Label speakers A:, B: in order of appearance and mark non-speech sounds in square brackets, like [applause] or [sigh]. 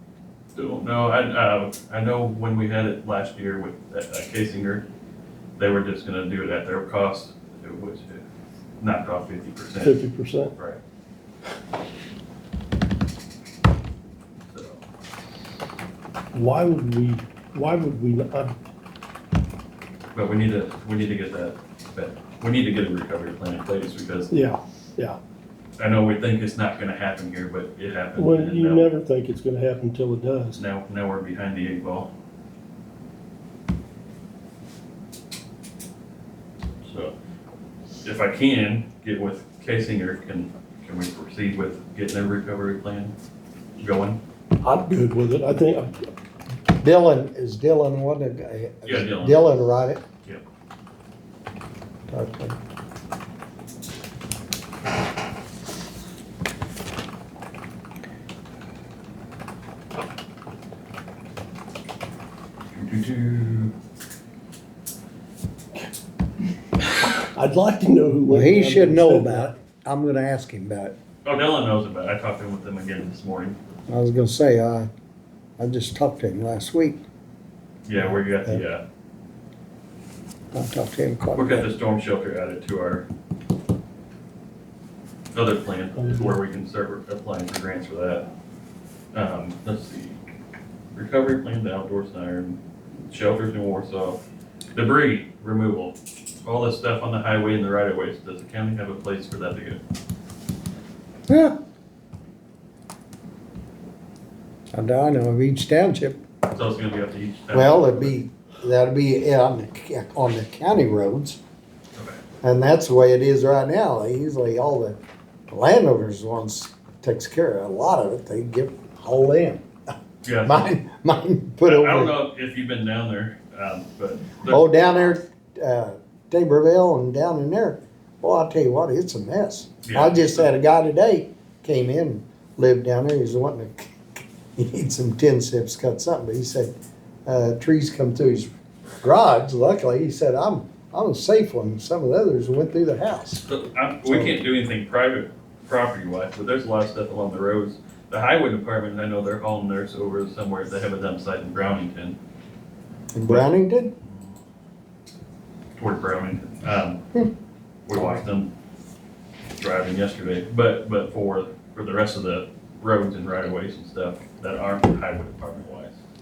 A: Don't know, I, uh, I know when we had it last year with uh, Casinger, they were just gonna do it at their cost, it was uh, knocked off fifty percent.
B: Fifty percent?
A: Right. So,
B: Why would we, why would we, not- I'm
A: But we need to, we need to get that, but we need to get a recovery plan in place because
B: Yeah,
A: I know we think it's not gonna happen here, but it happened.
B: well,
A: and
B: you
A: now-
B: never think it's gonna happen until it does.
A: Now, now we're behind the eight ball. So, if I can, get with Casinger, can, can we proceed with getting a recovery plan going?
B: I'm good with it. I think,
C: Dylan, is Dylan one of the? guy-
A: Yeah, Dylan.
C: Dylan wrote it?
A: Yep.
C: Okay.
A: Do-do-do.
B: I'd like to know who.
C: Well,
B: went
C: he
B: down
C: should
B: and
C: know
B: said that.
C: about it. I'm gonna ask him about it.
A: Oh, Dylan knows about it, I talked to him with him again this morning.
C: I was gonna say, I, I just talked to him last week.
A: Yeah, we got the, uh,
C: I talked to him quite a
A: we got
C: bit.
A: the storm shelter added to our other plan,
C: Mm-hmm.
A: to where we can start applying for grants for that. Um, let's see, recovery plan, the outdoor siren, shelters in Warsaw, debris removal, all this stuff on the highway and the right of ways, does the county have a place for that to go?
C: Yeah. And I know of each township.
A: So it's gonna be up to each. town.
C: Well, it'd be, that'd be on, the ca- on the county roads.
A: Okay.
C: And that's the way it is right now. Usually all the landowners ones takes care of a lot of it. They give whole in. [laughs]
A: Yeah, I
C: Mine, mine put
A: don't
C: over.
A: know if you've been down there, um, but.
C: Oh, down there, uh, Taborville and down in there. Well, I'll tell you what, it's a mess. I
A: Yeah.
C: just had a guy today came in, lived down there. He was wanting to, [laughs] he needs some tin sips, cut something. But he said, uh, trees come through his garage. Luckily, he said, I'm, I'm a safe one. Some of the others went through the house.
A: So, I, we can't do anything private property wise, but there's a lot of stuff along the roads. The highway department, I know they're hauling theirs over somewhere, they have a dump site in Brownington,
C: In Brownington?
A: toward Brownington.
C: Hmm.
A: Um, we watched them driving yesterday, but, but for, for the rest of the roads and right of ways and stuff that aren't highway department wise.